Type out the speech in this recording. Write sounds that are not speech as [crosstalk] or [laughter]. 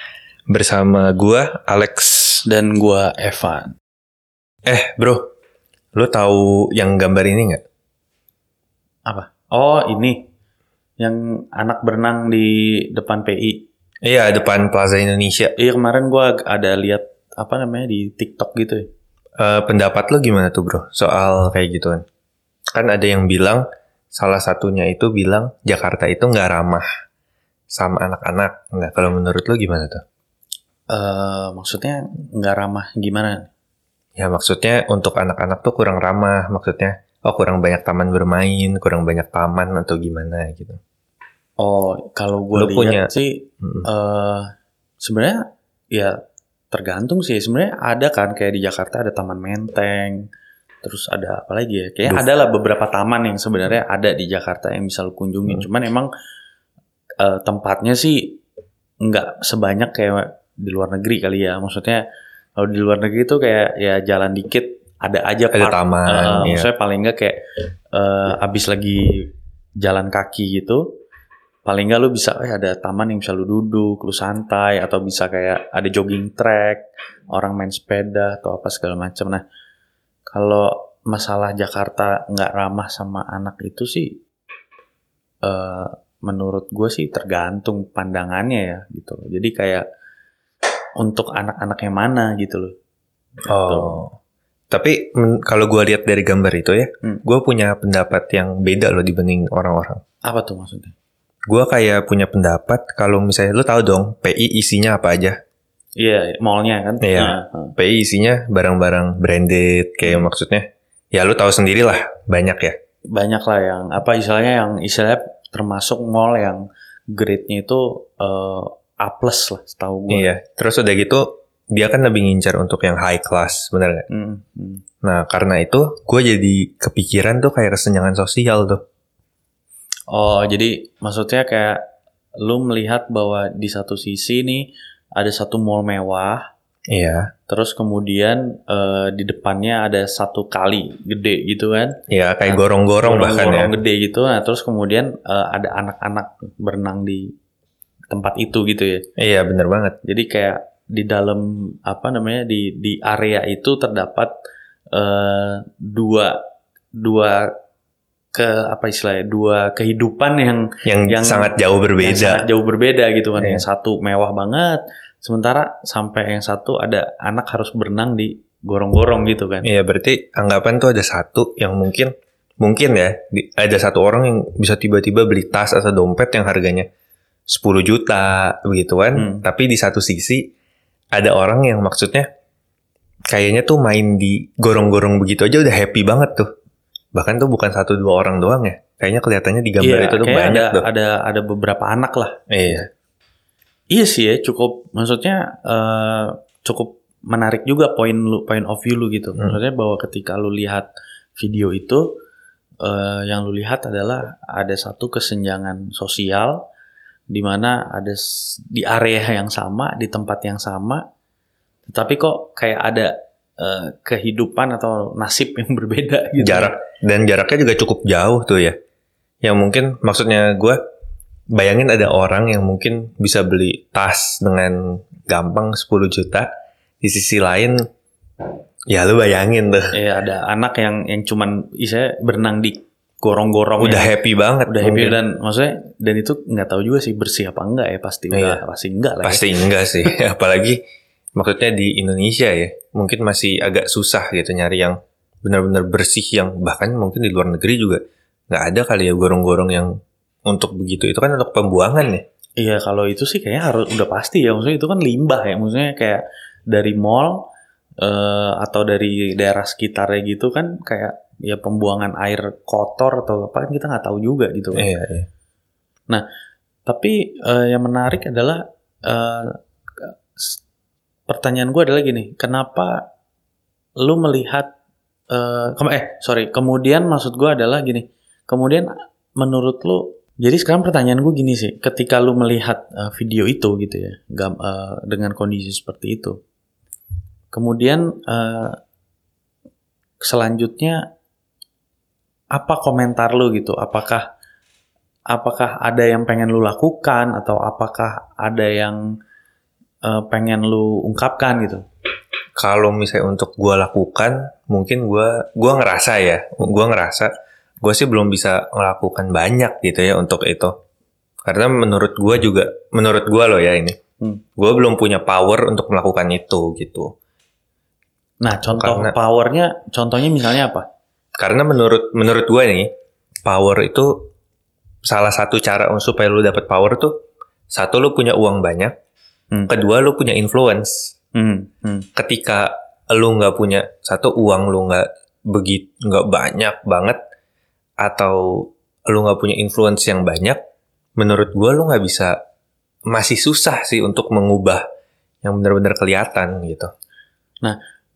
Bersama gua Alex. dan gua Evan. Eh, bro, lo tahu yang gambar ini nggak? Apa? Oh, ini yang anak berenang di depan PI. Iya, depan Plaza Indonesia. Iya, kemarin gua ada lihat apa namanya di TikTok gitu ya. Eh, pendapat lo gimana tuh, bro? Soal kayak gituan. Kan ada yang bilang salah satunya itu bilang Jakarta itu nggak ramah sama anak-anak. Nah, kalau menurut lo gimana tuh? Eh, maksudnya nggak ramah gimana? Ya maksudnya untuk anak-anak tuh kurang ramah, maksudnya oh kurang banyak taman bermain, kurang banyak taman atau gimana gitu. Oh, kalau Lu lihat punya- sih Mm-mm. eh sebenarnya ya tergantung sih. Sebenarnya ada kan kayak di Jakarta ada Taman Menteng. Terus ada apa lagi ya? Kayaknya Duh. ada lah beberapa taman yang sebenarnya ada di Jakarta yang bisa lu kunjungin. Hmm. Cuman emang eh, tempatnya sih nggak sebanyak kayak di luar negeri kali ya. Maksudnya kalau di luar negeri tuh kayak ya jalan dikit ada aja Ada park. taman, Eh, iya. Maksudnya paling nggak kayak eh, abis lagi jalan kaki gitu. Paling nggak lu bisa eh, ada taman yang bisa lu duduk, lu santai atau bisa kayak ada jogging track, orang main sepeda atau apa segala macam. Nah, kalau masalah Jakarta nggak ramah sama anak itu sih eh menurut gue sih tergantung pandangannya ya gitu loh. Jadi kayak untuk anak-anak yang mana gitu loh. Oh. Tapi kalau gua lihat dari gambar itu ya, Hmm. gua punya pendapat yang beda loh dibanding orang-orang. Apa tuh maksudnya? Gua kayak punya pendapat kalau misalnya lu tahu dong PI isinya apa aja. Iya, mallnya kan. Iya. Nah, nah. PI isinya barang-barang branded kayak maksudnya. Ya lu tahu sendiri lah, banyak ya. banyak lah yang apa istilahnya yang istilahnya termasuk mall yang grade-nya itu eh, A plus lah setahu gue. Iya. Terus udah gitu dia kan lebih ngincar untuk yang high class, bener nggak? Hmm, hmm. Nah karena itu gue jadi kepikiran tuh kayak kesenjangan sosial tuh. Oh jadi maksudnya kayak lu melihat bahwa di satu sisi nih ada satu mall mewah, Iya. terus kemudian eh, di depannya ada satu kali gede gitu kan, Iya kayak gorong-gorong bahkan ya. gorong gede gitu. Nah terus kemudian eh, ada anak-anak berenang di tempat itu gitu ya. Iya bener banget. Jadi kayak di dalam apa namanya di di area itu terdapat eh, dua dua ke apa istilahnya dua kehidupan yang Yang, Yang- sangat jauh yang berbeda. sangat jauh berbeda gitu kan. Iya. Yang satu mewah banget, sementara sampai yang satu ada anak harus berenang di gorong-gorong gitu kan. Iya berarti anggapan tuh ada satu yang mungkin mungkin ya ada satu orang yang bisa tiba-tiba beli tas atau dompet yang harganya 10 juta begitu kan. Hmm. Tapi di satu sisi ada orang yang maksudnya kayaknya tuh main di gorong-gorong begitu aja udah happy banget tuh. Bahkan tuh bukan satu dua orang doang ya. Kayaknya kelihatannya di gambar Iya, itu tuh banyak ada, tuh. ada ada beberapa anak lah. Iya. Iya sih ya, cukup maksudnya eh, cukup menarik juga poin lu point of view lu gitu. Hmm. Maksudnya bahwa ketika lu lihat video itu eh, yang lu lihat adalah ada satu kesenjangan sosial di mana ada di area yang sama, di tempat yang sama, tetapi kok kayak ada eh, kehidupan atau nasib yang [laughs] berbeda gitu. jarak dan jaraknya juga cukup jauh tuh ya. Yang mungkin maksudnya gue bayangin ada orang yang mungkin bisa beli tas dengan gampang 10 juta. Di sisi lain ya lu bayangin tuh. Eh ada anak yang yang cuman istilahnya berenang di gorong-gorong Udah happy banget. udah happy mungkin. dan maksudnya dan itu nggak tahu juga sih bersih apa enggak ya pasti Iya. udah pasti enggak lah ya. Pasti enggak sih. [laughs] Apalagi maksudnya di Indonesia ya. Mungkin masih agak susah gitu nyari yang benar-benar bersih yang bahkan mungkin di luar negeri juga nggak ada kali ya gorong-gorong yang untuk begitu itu kan untuk pembuangan ya. Iya kalau itu sih kayaknya harus udah pasti ya maksudnya itu kan limbah ya maksudnya kayak dari mall eh, atau dari daerah sekitarnya gitu kan kayak ya pembuangan air kotor atau apa kan kita nggak tahu juga gitu kan. Iya, iya. Tapi eh, yang menarik adalah eh, s- pertanyaan gue adalah gini, kenapa lu melihat eh, kem- eh sorry, kemudian maksud gue adalah gini, kemudian menurut lu, jadi sekarang pertanyaan gue gini sih, ketika lu melihat eh, video itu gitu ya, gam- eh, dengan kondisi seperti itu, kemudian eh, selanjutnya apa komentar lu gitu? Apakah apakah ada yang pengen lu lakukan atau apakah ada yang eh, pengen lu ungkapkan gitu? Kalau misalnya untuk gua lakukan, mungkin gua gua ngerasa ya, gua ngerasa gua sih belum bisa melakukan banyak gitu ya untuk itu. Karena menurut gua juga, menurut gua loh ya ini, Hmm. gua belum punya power untuk melakukan itu gitu. Nah, contoh Karena- powernya, contohnya misalnya apa? Karena menurut menurut gua nih, power itu salah satu cara supaya lu dapat power tuh satu lu punya uang banyak, Hmm. kedua lu punya influence. Hmm, hmm, Ketika lu nggak punya satu uang lu nggak begitu nggak banyak banget atau lu nggak punya influence yang banyak, menurut gua lu nggak bisa masih susah sih untuk mengubah yang benar-benar kelihatan gitu.